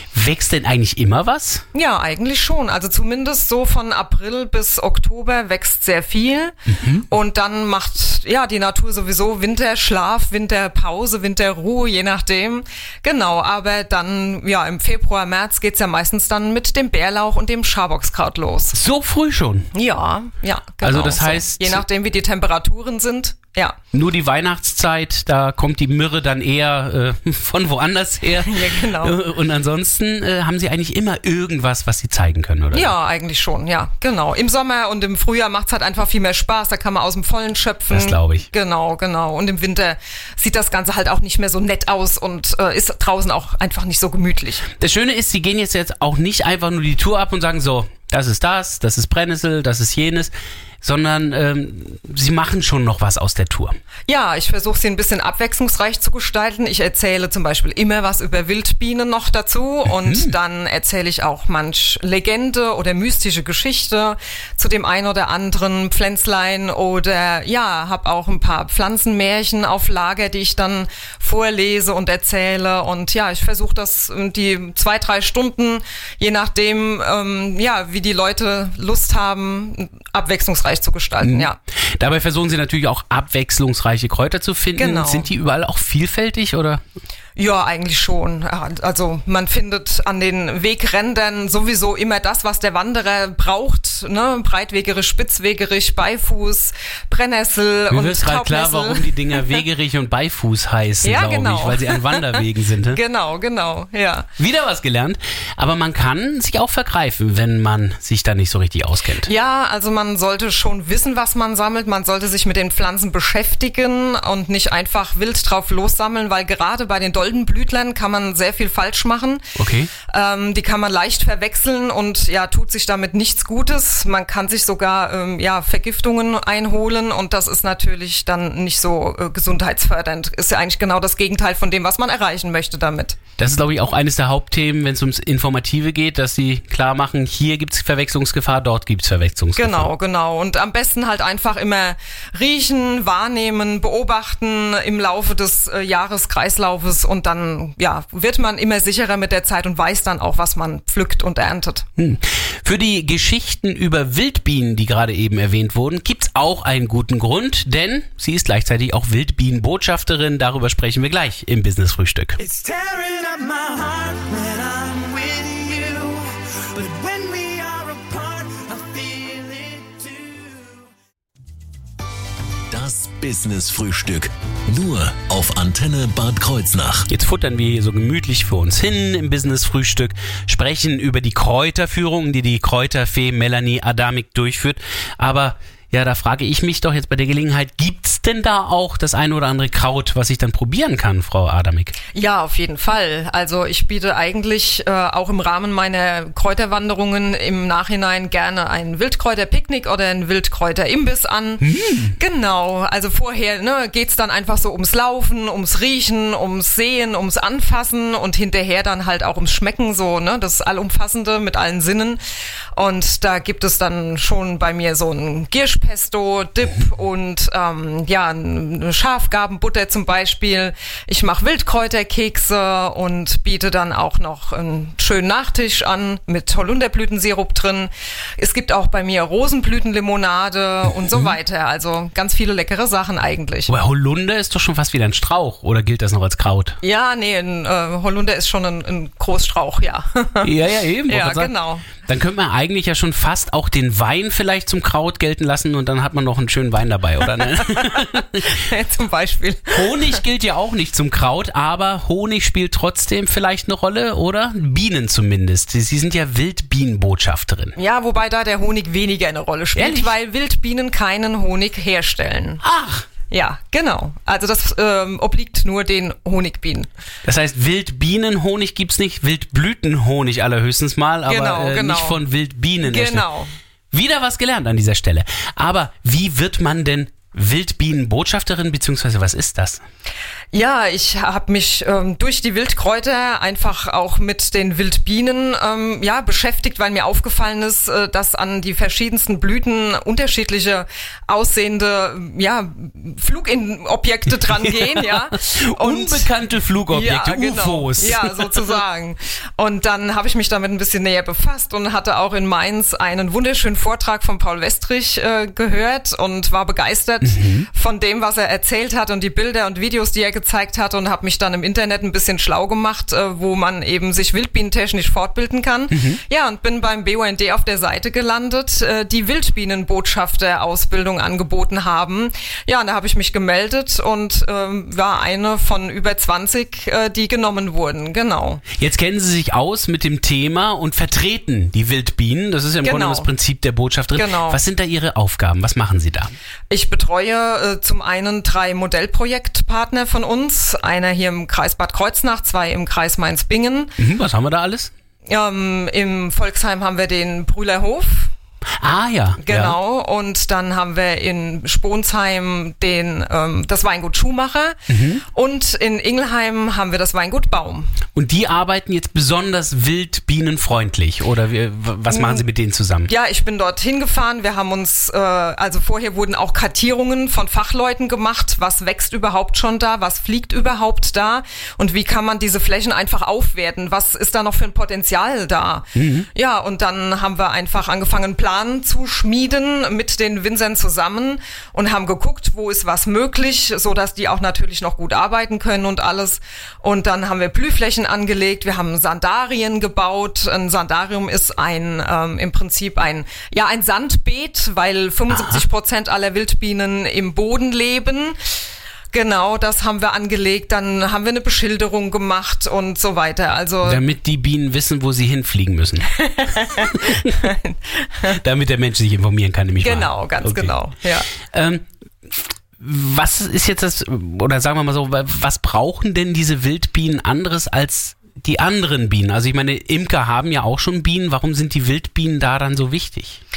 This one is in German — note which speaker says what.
Speaker 1: Wächst denn eigentlich immer was?
Speaker 2: Ja, eigentlich schon. Also zumindest so von April bis Oktober wächst sehr viel. Und dann macht ja die Natur sowieso Winterschlaf, Winterpause, Winterruhe, je nachdem. Genau, aber dann, ja, im Februar, März geht's ja meistens dann mit dem Bärlauch und dem Schaboxkraut los.
Speaker 1: So früh schon.
Speaker 2: Ja, ja, genau.
Speaker 1: Also das
Speaker 2: so.
Speaker 1: heißt-
Speaker 2: Je nachdem, wie die Temperaturen sind, ja.
Speaker 1: Nur die Weihnachtszeit, da kommt die Myrrhe dann eher äh, von woanders her.
Speaker 2: Ja, genau.
Speaker 1: Äh, Und ansonsten äh, haben sie eigentlich immer irgendwas, was sie zeigen können, oder?
Speaker 2: Ja, eigentlich schon, ja, genau. Im Sommer und im Frühjahr macht's halt einfach viel mehr Spaß, da kann man aus dem Vollen schöpfen.
Speaker 1: Das glaub ich.
Speaker 2: Genau, genau. Und im Winter sieht das Ganze halt auch nicht mehr so nett aus und äh, ist draußen auch einfach nicht so gemütlich.
Speaker 1: Das Schöne ist, sie gehen jetzt, jetzt auch nicht einfach nur die Tour ab und sagen so, das ist das, das ist Brennnessel, das ist jenes, sondern ähm, sie machen schon noch was aus der Tour.
Speaker 2: Ja, ich versuche sie ein bisschen abwechslungsreich zu gestalten. Ich erzähle zum Beispiel immer was über Wildbienen noch dazu und dann erzähle ich auch manch Legende oder mystische Geschichte zu dem ein oder anderen Pflänzlein oder ja, habe auch ein paar Pflanzenmärchen auf Lager, die ich dann vorlese und erzähle und ja, ich versuche das äh, die zwei, drei Stunden, je nachdem, ähm, ja, wie die Leute Lust haben, abwechslungsreich zu gestalten, ja.
Speaker 1: Dabei versuchen sie natürlich auch abwechslungsreiche Kräuter zu finden.
Speaker 2: Genau.
Speaker 1: Sind die überall auch vielfältig oder?
Speaker 2: Ja, eigentlich schon. Also man findet an den Wegrändern sowieso immer das, was der Wanderer braucht. Ne? Breitwegerig, spitzwegerig, Beifuß, Brennnessel
Speaker 1: Mir
Speaker 2: und
Speaker 1: wird gerade klar, warum die Dinger Wegerich und Beifuß heißen,
Speaker 2: Ja, genau.
Speaker 1: ich, weil sie an Wanderwegen sind. ne?
Speaker 2: Genau, genau, ja.
Speaker 1: Wieder was gelernt. Aber man kann sich auch vergreifen, wenn man sich da nicht so richtig auskennt.
Speaker 2: Ja, also man sollte schon wissen, was man sammelt. Man sollte sich mit den Pflanzen beschäftigen und nicht einfach wild drauf lossammeln, weil gerade bei den Doldenblütlern kann man sehr viel falsch machen.
Speaker 1: Okay.
Speaker 2: Ähm, die kann man leicht verwechseln und ja, tut sich damit nichts Gutes. Man kann sich sogar ähm, ja, Vergiftungen einholen und das ist natürlich dann nicht so äh, gesundheitsfördernd. Ist ja eigentlich genau das Gegenteil von dem, was man erreichen möchte damit.
Speaker 1: Das ist, glaube ich, auch eines der Hauptthemen, wenn es ums Informative geht, dass sie klar machen, hier gibt es Verwechslungsgefahr, dort gibt es Verwechslungsgefahr.
Speaker 2: Genau, genau. Und am besten halt einfach immer riechen, wahrnehmen, beobachten im Laufe des äh, Jahreskreislaufes und dann ja, wird man immer sicherer mit der Zeit und weiß dann auch, was man pflückt und erntet.
Speaker 1: Hm. Für die Geschichten über Wildbienen, die gerade eben erwähnt wurden, gibt's auch einen guten Grund, denn sie ist gleichzeitig auch Wildbienenbotschafterin. Darüber sprechen wir gleich im Business Frühstück.
Speaker 3: It's tearing up my heart when I'm
Speaker 4: Business Frühstück. Nur auf Antenne Bad Kreuznach.
Speaker 1: Jetzt futtern wir hier so gemütlich für uns hin im Business Frühstück, sprechen über die Kräuterführung, die die Kräuterfee Melanie Adamik durchführt. Aber ja, da frage ich mich doch jetzt bei der Gelegenheit, gibt's denn da auch das ein oder andere Kraut, was ich dann probieren kann, Frau Adamik?
Speaker 2: Ja, auf jeden Fall. Also ich biete eigentlich äh, auch im Rahmen meiner Kräuterwanderungen im Nachhinein gerne ein Wildkräuterpicknick oder ein Wildkräuterimbiss an. Genau. Also vorher ne, geht's dann einfach so ums Laufen, ums Riechen, ums Sehen, ums Anfassen und hinterher dann halt auch ums Schmecken, so ne, das Allumfassende mit allen Sinnen. Und da gibt es dann schon bei mir so ein Gierschpesto, Dip und ähm, ja, Schafgarbenbutter zum Beispiel. Ich mache Wildkräuterkekse und biete dann auch noch einen schönen Nachtisch an mit Holunderblütensirup drin. Es gibt auch bei mir Rosenblütenlimonade und so weiter. Also ganz viele leckere Sachen eigentlich.
Speaker 1: Aber Holunder ist doch schon fast wieder ein Strauch, oder gilt das noch als Kraut?
Speaker 2: Ja, nee, ein äh, Holunder ist schon ein, ein Großstrauch, ja.
Speaker 1: Ja, ja, eben.
Speaker 2: Ja, genau.
Speaker 1: Dann könnte man eigentlich ja schon fast auch den Wein vielleicht zum Kraut gelten lassen und dann hat man noch einen schönen Wein dabei, oder?
Speaker 2: Zum Beispiel.
Speaker 1: Honig gilt ja auch nicht zum Kraut, aber Honig spielt trotzdem vielleicht eine Rolle, oder? Bienen zumindest. Sie sind ja Wildbienenbotschafterin.
Speaker 2: Ja, wobei da der Honig weniger eine Rolle spielt,
Speaker 1: Ehrlich?
Speaker 2: weil Wildbienen keinen Honig herstellen.
Speaker 1: Ach,
Speaker 2: Ja, genau. Also das ähm, obliegt nur den Honigbienen.
Speaker 1: das heißt, Wildbienenhonig gibt's nicht, Wildblütenhonig allerhöchstens mal, aber
Speaker 2: Genau,
Speaker 1: äh,
Speaker 2: genau.
Speaker 1: nicht von Wildbienen. erstellt. Wieder was gelernt an dieser Stelle. Aber wie wird man denn Wildbienenbotschafterin, beziehungsweise was ist das?
Speaker 2: Ja, ich habe mich ähm, durch die Wildkräuter einfach auch mit den Wildbienen ähm, ja beschäftigt, weil mir aufgefallen ist, äh, dass an die verschiedensten Blüten unterschiedliche aussehende ja Flugobjekte dran gehen, ja.
Speaker 1: Unbekannte Flugobjekte,
Speaker 2: ja, genau.
Speaker 1: UFOs.
Speaker 2: Ja, sozusagen. Und dann habe ich mich damit ein bisschen näher befasst und hatte auch in Mainz einen wunderschönen Vortrag von Paul Westrich äh, gehört und war begeistert
Speaker 1: Mhm.
Speaker 2: von dem, was er erzählt hat und die Bilder und Videos, die er gezeigt hat und habe mich dann im Internet ein bisschen schlau gemacht, äh, wo man eben sich wildbienentechnisch fortbilden kann.
Speaker 1: Mhm.
Speaker 2: Ja, und bin beim BUND auf der Seite gelandet, äh, die Wildbienenbotschafter-Ausbildung angeboten haben. Ja, und da habe ich mich gemeldet und ähm, war eine von über 20, äh, die genommen wurden. Genau.
Speaker 1: Jetzt kennen Sie sich aus mit dem Thema und vertreten die Wildbienen. Das ist ja im
Speaker 2: Genau.
Speaker 1: Grunde das Prinzip der Botschafterin.
Speaker 2: Genau.
Speaker 1: Was sind da Ihre Aufgaben? Was machen Sie da?
Speaker 2: Ich betreue äh, zum einen drei Modellprojektpartner von uns, einer hier im Kreis Bad Kreuznach, zwei im Kreis Mainz-Bingen.
Speaker 1: Mhm, was haben wir da alles?
Speaker 2: Ähm, Im Volksheim haben wir den Brühlerhof.
Speaker 1: Ah ja. Ja.
Speaker 2: Genau, und dann haben wir in Sponsheim den, ähm, das Weingut Schumacher
Speaker 1: Mhm.
Speaker 2: und in Ingelheim haben wir das Weingut Baum.
Speaker 1: Und die arbeiten jetzt besonders wildbienenfreundlich oder wie, w- was machen Sie mit denen zusammen?
Speaker 2: Ja, ich bin dort hingefahren. Wir haben uns, äh, also vorher wurden auch Kartierungen von Fachleuten gemacht. Was wächst überhaupt schon da? Was fliegt überhaupt da? Und wie kann man diese Flächen einfach aufwerten? Was ist da noch für ein Potenzial da? Ja, und dann haben wir einfach angefangen, einen Plan zu schmieden mit den Winzern zusammen und haben geguckt, wo ist was möglich, so dass die auch natürlich noch gut arbeiten können und alles. Und dann haben wir Blühflächen angelegt. Wir haben Sandarien gebaut. Ein Sandarium ist ein ähm, im Prinzip ein ja ein Sandbeet, weil 75 Prozent aller Wildbienen im Boden leben. Genau, das haben wir angelegt. Dann haben wir eine Beschilderung gemacht und so weiter. Also
Speaker 1: Damit die Bienen wissen, wo sie hinfliegen müssen. Damit der Mensch sich informieren kann, nämlich
Speaker 2: genau,
Speaker 1: wahr.
Speaker 2: ganz
Speaker 1: Okay.
Speaker 2: genau. Ja.
Speaker 1: Ähm, was ist jetzt das, oder sagen wir mal so, was brauchen denn diese Wildbienen anderes als die anderen Bienen? Also ich meine, Imker haben ja auch schon Bienen. Warum sind die Wildbienen da dann so wichtig?